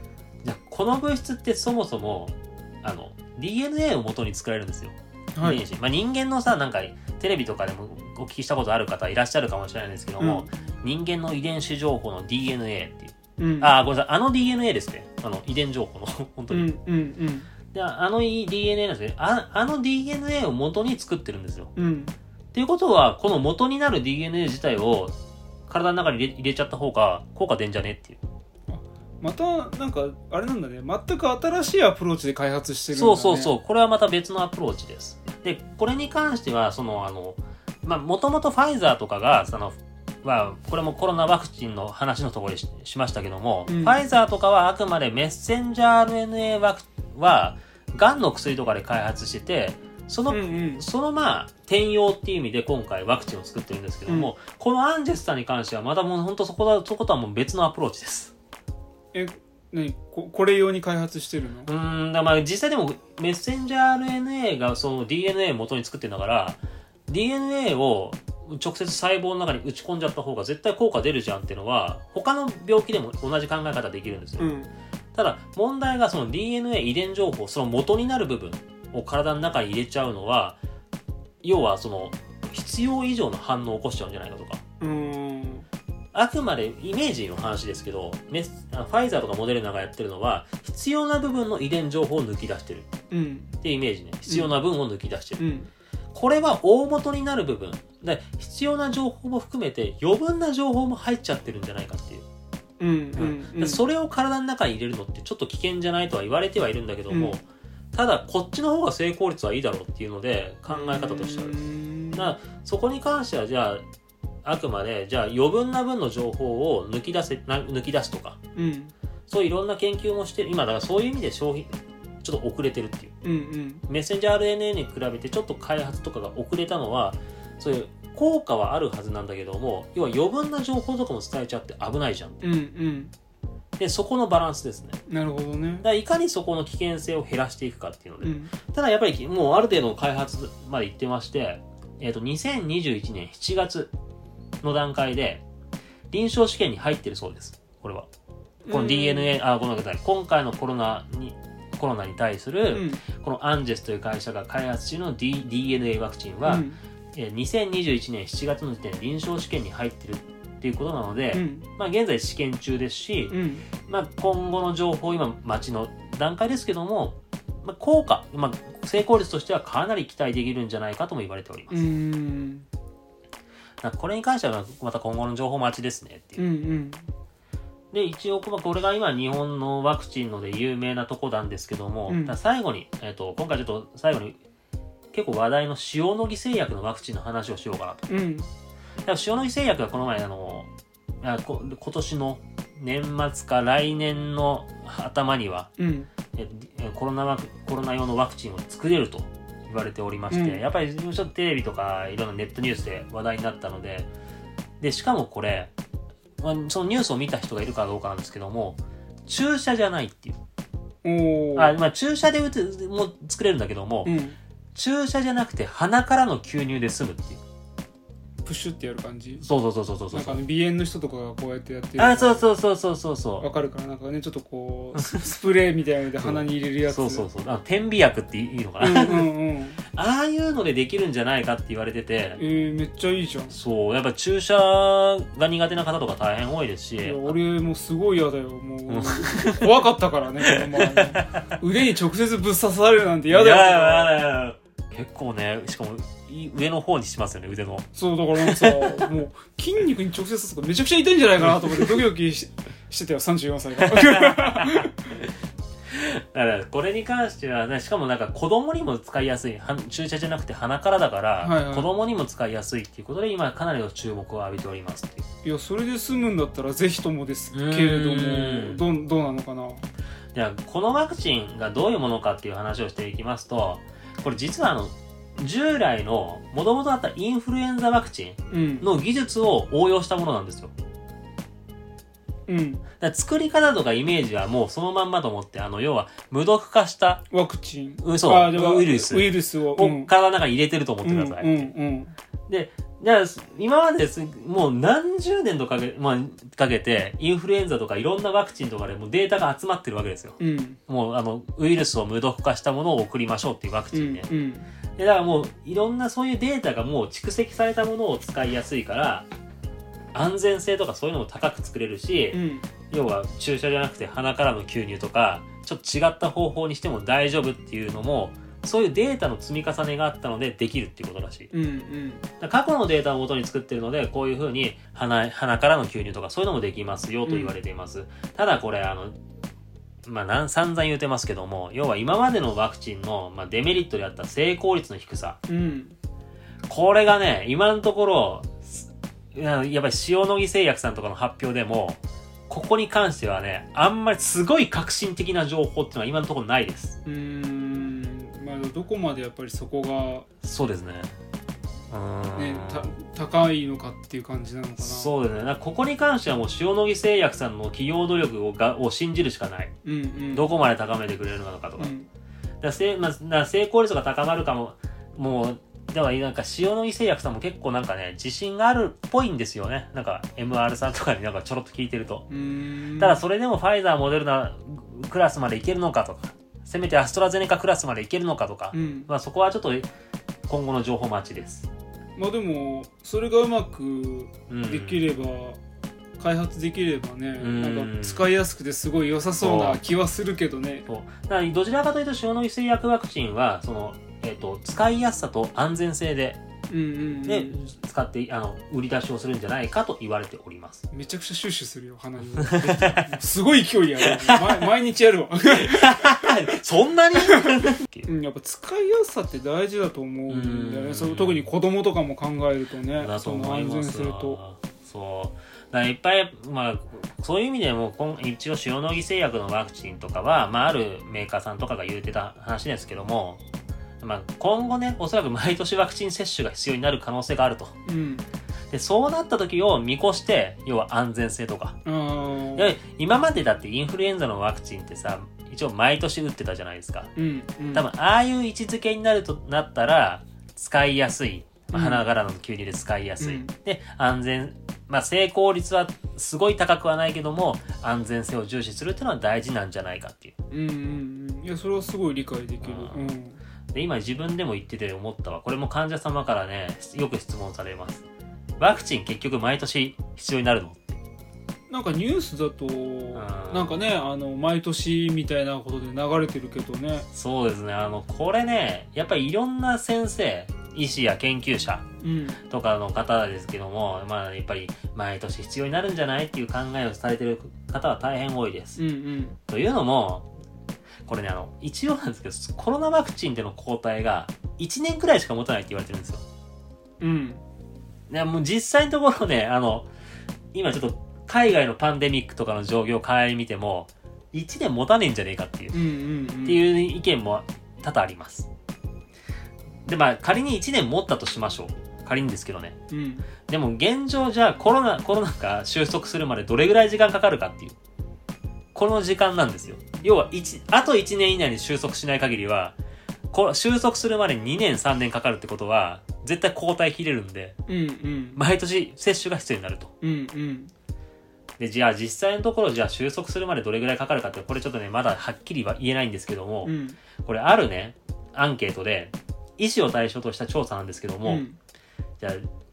じゃあこの物質ってそもそもあの DNA を元に作られるんですよ。はい遺伝子まあ、人間のさなんかテレビとかでもお聞きしたことある方いらっしゃるかもしれないんですけども、人間の遺伝子情報の DNA っていううんあー、ごめんなさい。あの DNA ですね。あの、遺伝 情報の。本当うんに。うんで、あの DNA なんですね。ああの DNA を元に作ってるんですよ。うんうんっていうことは、この元になる DNA 自体を体の中に入れ入れちゃった方が効果出んじゃねっていう。またなんかあれなんだね全く新しいアプローチで開発してるんだ、そね、うそうそう。これはまた別のアプローチです。で、これに関しては、その、あの、まあ、もともとファイザーとかが、その、まあ、これもコロナワクチンの話のところでししましたけども、うんファイザーとかはあくまでメッセンジャー RNA ワクは、がんの薬とかで開発してて、その、うんうんそのまあ、転用っていう意味で今回ワクチンを作ってるんですけども、このアンジェスさんに関しては、またもう本当そこだ、そことはもう別のアプローチです。え何ここれ用に開発してるのうーんだからまあ実際でもメッセンジャー RNA がその DNA を元に作ってるんだから DNA を直接細胞の中に打ち込んじゃった方が絶対効果出るじゃんっていうのは他の病気でも同じ考え方できるんですよ、うんただ問題がその DNA 遺伝情報その元になる部分を体の中に入れちゃうのは要はその必要以上の反応を起こしちゃうんじゃないかとかうんあくまでイメージの話ですけどメスあのファイザーとかモデルナがやってるのは必要な部分の遺伝情報を抜き出してるうんうんっていうイメージね必要な分を抜き出してる、うんこれは大元になる部分で必要な情報も含めて余分な情報も入っちゃってるんじゃないかっていう、うんうんうんそれを体の中に入れるのってちょっと危険じゃないとは言われてはいるんだけども、うんただこっちの方が成功率はいいだろうっていうので考え方としてあるうーんだからそこに関してはじゃああくまでじゃあ余分な分の情報を抜き出せな抜き出すとかうんそういろんな研究もしてる今だからそういう意味で消費ちょっと遅れてるっていううんメッセンジャー RNA に比べてちょっと開発とかが遅れたのはそういう効果はあるはずなんだけども要は余分な情報とかも伝えちゃって危ないじゃんうんうんでそこのバランスですねだかうんなるほどねらいかにそこの危険性を減らしていくかっていうので、うんただやっぱりもうある程度の開発まで行ってまして、えっと2021年7月の段階で臨床試験に入ってるそうですこれはこの DNA、あごめんなさい今回のコロナにコロナに対する、うんこのアンジェスという会社が開発中の、D、DNA ワクチンは、うんえー2021年7月の時点で臨床試験に入ってるっていうことなので、うんまあ、現在試験中ですし、うんまあ、今後の情報今待ちの段階ですけども、まあ、効果、まあ、成功率としてはかなり期待できるんじゃないかとも言われておりまうす、んだからこれに関してはまた今後の情報待ちですねっていううんうんで一応まあこれが今日本のワクチンので有名なとこなんですけども、うんただ最後に、えっと今回ちょっと最後に結構話題の塩野義製薬のワクチンの話をしようかなとうんだから塩野義製薬がこの前あのあこ今年の年末か来年の頭にはうんええコロナワクコロナ用のワクチンを作れると言われておりまして、うんやっぱりちょっとテレビとかいろんなネットニュースで話題になったのででしかもこれ、まあ、そのニュースを見た人がいるかどうかなんですけども注射じゃないっていおうあ、ーまあ、注射で打つもう作れるんだけども、うん注射じゃなくて鼻からの吸入で済むっていうプシュってやる感じそうそうそうそうそうそなんかあうの鼻炎の人とかがこうやってやってるあそうそうそうそうそうそうわかるからなんかねちょっとこうススプレーみたいなので鼻に入れるやつそうそうそうあ点鼻薬っていいのかな、うんうんうんああいうのでできるんじゃないかって言われててえー、めっちゃいいじゃんそうやっぱ注射が苦手な方とか大変多いですしいや俺もうすごい嫌だよもう怖かった からねこの前ね腕に直接ぶっ刺されるなんて嫌だよいやいやいやいや結構ねしかもい上の方にしますよね腕のそうだからなんかさもう筋肉に直接刺すからめちゃくちゃ痛いんじゃないかなと思ってドキドキししてたよ34歳 がだからこれに関しては、ね、しかもなんか子供にも使いやすいは注射じゃなくて鼻からだから、はいはい子供にも使いやすいっていうことで今かなりの注目を浴びておりますっていういやそれで済むんだったらぜひともですけれどうーもんどうどうなのかなじゃあこのワクチンがどういうものかっていう話をしていきますとこれ実はあの従来の元々あったインフルエンザワクチンうんの技術を応用したものなんですようんだから作り方とかイメージはもうそのまんまと思ってあの要は無毒化したワクチンうんそうあじゃあウイルスウイルスを、を体の中に入れてると思ってください、うんうんじゃあ今までですもう何十年とかけ,、まあ、かけてインフルエンザとかいろんなワクチンとかでもうデータが集まってるわけですようんうんもうあのウイルスを無毒化したものを送りましょうっていうワクうチんンね、でだからもういろんなそういうデータがもう蓄積されたものを使いやすいから安全性とかそういうのも高く作れるし、うん要は注射じゃなくて鼻からの吸入とかちょっと違った方法にしても大丈夫っていうのもそういうデータの積み重ねがあったのでできるっていうことらしいうんうんだから過去のデータを元に作ってるのでこういうふうに鼻鼻からの吸入とかそういうのもできますよと言われています、ただこれあのまあなん散々言うてますけども要は今までのワクチンの、まあ、デメリットであった成功率の低さうんこれがね今のところすやっぱり塩野義製薬さんとかの発表でもここに関してはねあんまりすごい革新的な情報っていうのは今のところないですうーんまあどこまでやっぱりそこそうですねうーが、んね、た高いのかっていう感じなのかなそうですねだからここに関してはもう塩野義製薬さんの企業努力をがを信じるしかないうんうんどこまで高めてくれるのかとか,、うだかんらせまあだから成功率が高まるかももうだからなんか塩野義製薬さんも結構なんかね自信があるっぽいんですよねなんか MR さんとかになんかちょろっと聞いてるとうーんただそれでもファイザー、モデルナクラスまでいけるのかとか、せめてアストラゼネカクラスまでいけるのかとか、うんまあそこはちょっと今後の情報待ちです。まあでもそれがうまくうんできれば開発できればねうんなんか使いやすくてすごい良さそうな気はするけどねそうだからどちらかというと塩野義製薬ワクチンはその、えー、と使いやすさと安全性で、うんうん、うねん、使ってあの売り出しをするんじゃないかと言われてお ります。めちゃくちゃシュッシュするよ鼻に すごい勢いやる毎毎日やるわ、そんな にうん、やっぱ使いやすさって大事だと思うんだようねんそう特に子供とかも考えるとねだとそ思のい安ま全性すとよそうだからいっぱい、まあ、そういう意味でも今一応塩野義製薬のワクチンとかは、まあ、あるメーカーさんとかが言うてた話ですけども、まあ、今後ねおそらく毎年ワクチン接種が必要になる可能性があるとうんでそうなった時を見越して要は安全性とかあーで今までだってインフルエンザのワクチンってさ一応毎年打ってたじゃないですかうんうん多分ああいう位置づけになるとなったら使いやすい、まうあ、ん花柄の急流で使いやすい、うんで安全、まあ、成功率はすごい高くはないけども安全性を重視するっていうのは大事なんじゃないかっていううんうんうんいやそれはすごい理解できるうんで今自分でも言ってて思ったわこれも患者様からねよく質問されますワクチン結局毎年必要になるのってなんかニュースだとんなんかねあの毎年みたいなことで流れてるけどねそうですねあのこれねやっぱりいろんな先生医師や研究者うんとかの方ですけども、まあ、やっぱり毎年必要になるんじゃないっていう考えをされてる方は大変多いです。うんうんというのも、これね、あの、一応なんですけど、コロナワクチンでの抗体が1年くらいしか持たないって言われてるんですよ。うんね、もう実際のところね、あの、今ちょっと海外のパンデミックとかの状況を顧みても、1年持たねえんじゃねえかっていううんう、んうんっていう意見も多々あります。で、まあ仮に1年持ったとしましょう。仮にですけどね。うんでも現状じゃあコロナ、コロナが収束するまでどれぐらい時間かかるかっていう。この時間なんですよ。要は一あと1年以内に収束しない限りは、こ収束するまで2年3年かかるってことは、絶対抗体切れるんで、うんうん毎年接種が必要になると。うんうんで、じゃあ実際のところじゃあ収束するまでどれぐらいかかるかって、これちょっとね、まだはっきりは言えないんですけどもう、んこれあるね、アンケートで、医師を対象とした調査なんですけどうも、んじゃあ